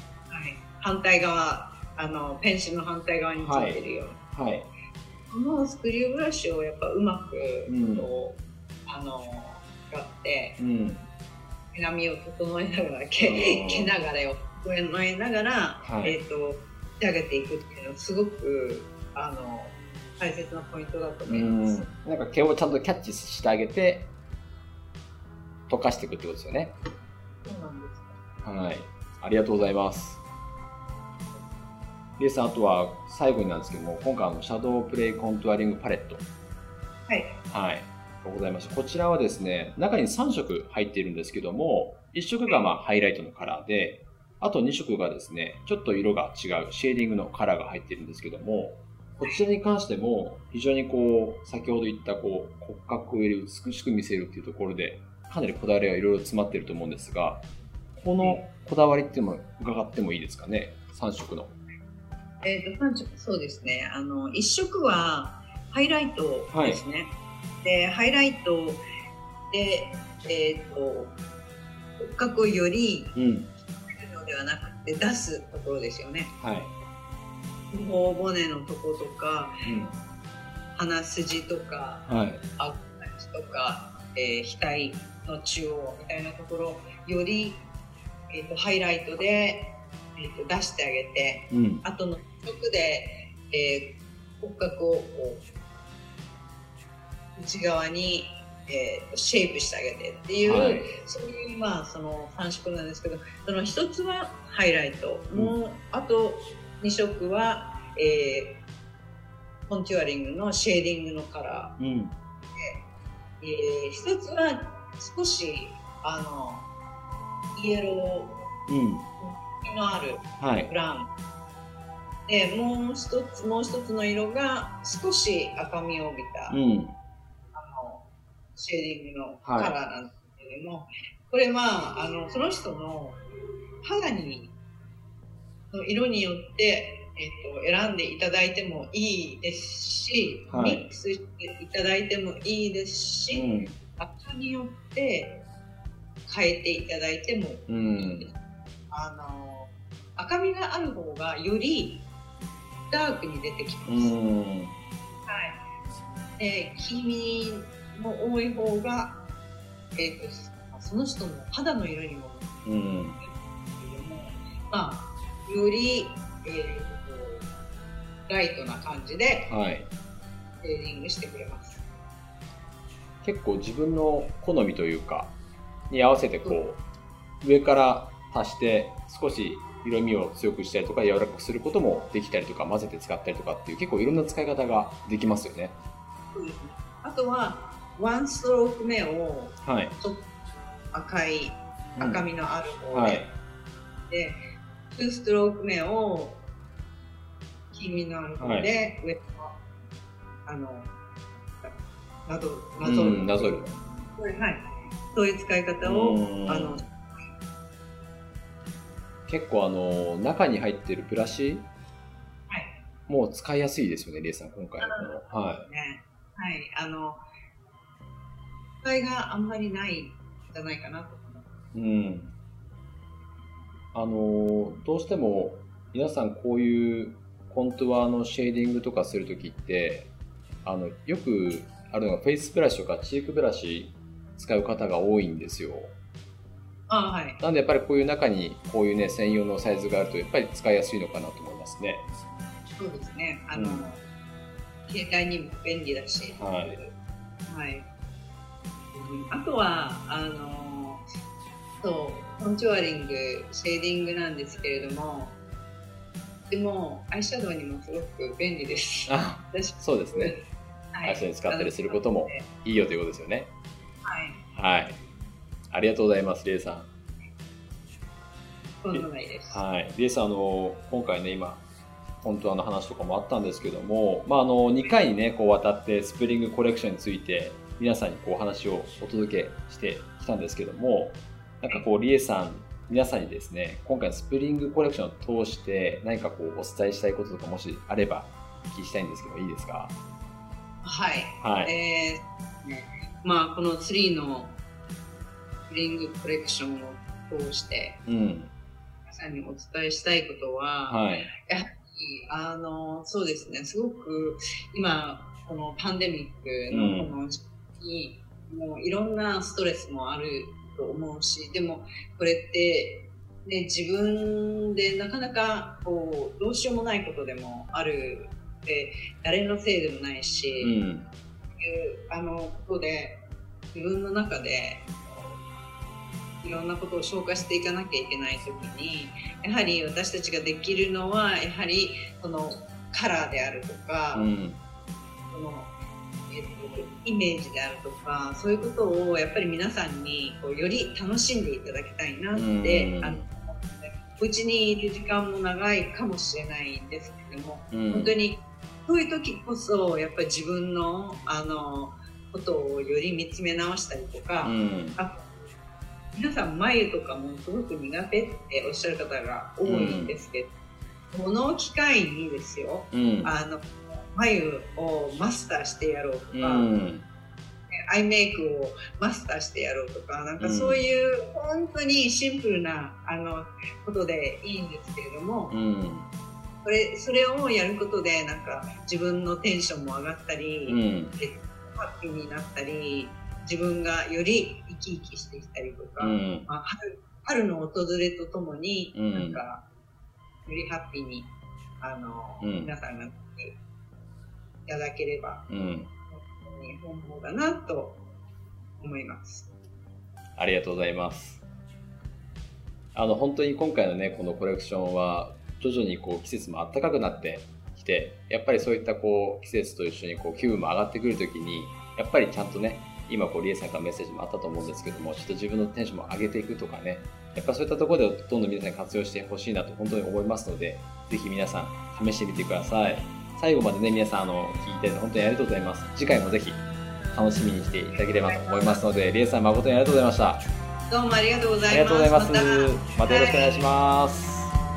はい、反対側、あのペンシルの反対側についてるような。はい。このスクリューブラシをやっぱうまく、うん、あの使って、うん、毛並みを整えながら毛毛流れを整えながら、はい、えっ、ー、と仕上げていくっていうのはすごくあの大切なポイントだと思います。なんか毛をちゃんとキャッチしてあげて溶かしていくってことですよね。そうなんですか。はい。ありがとうございます。リエさん、あとは最後になんですけども、今回のシャドウプレイコントゥアリングパレット。はい。はい。ございました。こちらはですね、中に3色入っているんですけども、1色がまあハイライトのカラーで、あと2色がですね、ちょっと色が違うシェーディングのカラーが入っているんですけども、こちらに関しても非常にこう、先ほど言ったこう骨格をより美しく見せるっていうところで、かなりこだわりがいろいろ詰まってると思うんですが、このこだわりっていうのも伺ってもいいですかね、3色の。えっ、ー、と、3色、そうですね。あの、1色はハイライトですね。はい、で、ハイライトで、えっ、ー、と、骨格をより、うん、のではなくて出すところですよね。はい。頬骨のとことか、うん、鼻筋とか、はい、あとか、えー、額の中央みたいなところより、えーと、ハイライトで、えーと、出してあげて、うん、あとの曲で、えー、骨格をこう内側に、えーと、シェイプしてあげてっていう、はい、そういうまあその3色なんですけどその1つはハイライト、うん、もうあと2色は、えー、コンチュアリングのシェーディングのカラー。うん。えー、一つは少しあのイエロー、うん、のあるブラウン、はい、でもう一つもう一つの色が少し赤みを帯びた、うん、あのシェーディングのカラーなんですけれども、はい、これはあのその人の肌にの色によってえーと、選んでいただいてもいいですし、はい、ミックスしていただいてもいいですし、うん、赤によって変えていただいてもいいです。うん、あの赤みがある方がよりダークに出てきます。うん、はい。で、黄身も多い方が、えーと、その人の肌の色にも、うん、まあ、より、えーライトな感じで、はい、セーリングしてくれます。結構自分の好みというか、に合わせてこう、上から足して少し色味を強くしたりとか柔らかくすることもできたりとか混ぜて使ったりとかっていう結構いろんな使い方ができますよね。あとはワンストローク目をはい。ちょっと赤い赤みのある方で、はい。でツーストローク目を黄身のある方で、上のあのなぞなぞる、うん、なぞる。はい、そういう使い方をうんあの結構あの、中に入ってるブラシはいもう使いやすいですよね、レイさん、今回のこの。はねはいあの使いがあんまりないんじゃないかなと思いますい。うん。あの、どうしても皆さんこういうコントゥアのシェーディングとかするときって、あの、よくあるのがフェイスブラシとかチークブラシ使う方が多いんですよ。あはい。なんでやっぱりこういう中にこういうね、専用のサイズがあるとやっぱり使いやすいのかなと思いますね。そうですね。あの、うん。携帯にも便利だし。はい。はい。うんあとはあのそうコンチュアリングシェーディングなんですけれどもでもアイシャドウにもすごく便利です。あ、私そうですね。はい。アイシャドウに使ったりすることもいいよということですよね。はい。はい。ありがとうございます、レイさん。そんなないですはい。レイさん、あの、今回ね、今、本当あの話とかもあったんですけども、まあ、あの、2回にね、こう渡って、スプリングコレクションについて、皆さんにこうお話をお届けしてきたんですけども、なんかこう、リエさん、皆さんにですね、今回のスプリングコレクションを通して、何かこう、お伝えしたいこととかもしあれば、お聞きしたいんですけど、いいですか？はいはい。えーねまあこの3のリングコレクションを通してうん。皆さんにお伝えしたいことは、はい。やはりあのそうですねすごく今このパンデミックのこの時期に、もういろんなストレスもあると思うしでもこれって、ね、自分でなかなかこうどうしようもないことでもあるで誰のせいでもないし、うん。いうあのことで自分の中でいろんなことを消化していかなきゃいけない時にやはり私たちができるのはやはりそのカラーであるとか、うん。そのえっとイメージであるとかそういうことをやっぱり皆さんにこうより楽しんでいただきたいなって、うんあのうちにいる時間も長いかもしれないんですけども、うん。本当にそういう時こそやっぱり自分のあのことをより見つめ直したりとか、うん。あ皆さん眉とかもすごく苦手っておっしゃる方が多いんですけど、この機会にですようん。あの眉をマスターしてやろうとうか、ん。アイメイクをマスターしてやろうとかなんかうんそういう本当にシンプルなあのことでいいんですけれども、うん。それそれをやることでなんか自分のテンションも上がったり、うん。ハッピーになったり自分がより生き生きしてきたりとか、うん。まあ、春春の訪れとともに、うんなんかよりハッピーにあの、うん皆さんがいただければうん。本望だなと思います。ありがとうございます。あの、本当に今回のね、このコレクションは、徐々にこう季節も暖かくなってきて、やっぱりそういったこう季節と一緒にこう気分も上がってくるときに、やっぱりちゃんとね、今こうリエさんからメッセージもあったと思うんですけども、ちょっと自分のテンションも上げていくとかね、やっぱそういったところでどんどん皆さんに活用してほしいなと本当に思いますので、ぜひ皆さん試してみてください。最後までね、皆さんあの、聞いて本当にありがとうございます。次回もぜひ楽しみにしていただければと思いますので、リエさん誠にありがとうございました。どうもありがとうござあいます。りがとうございます。またまたよろしくお願いします。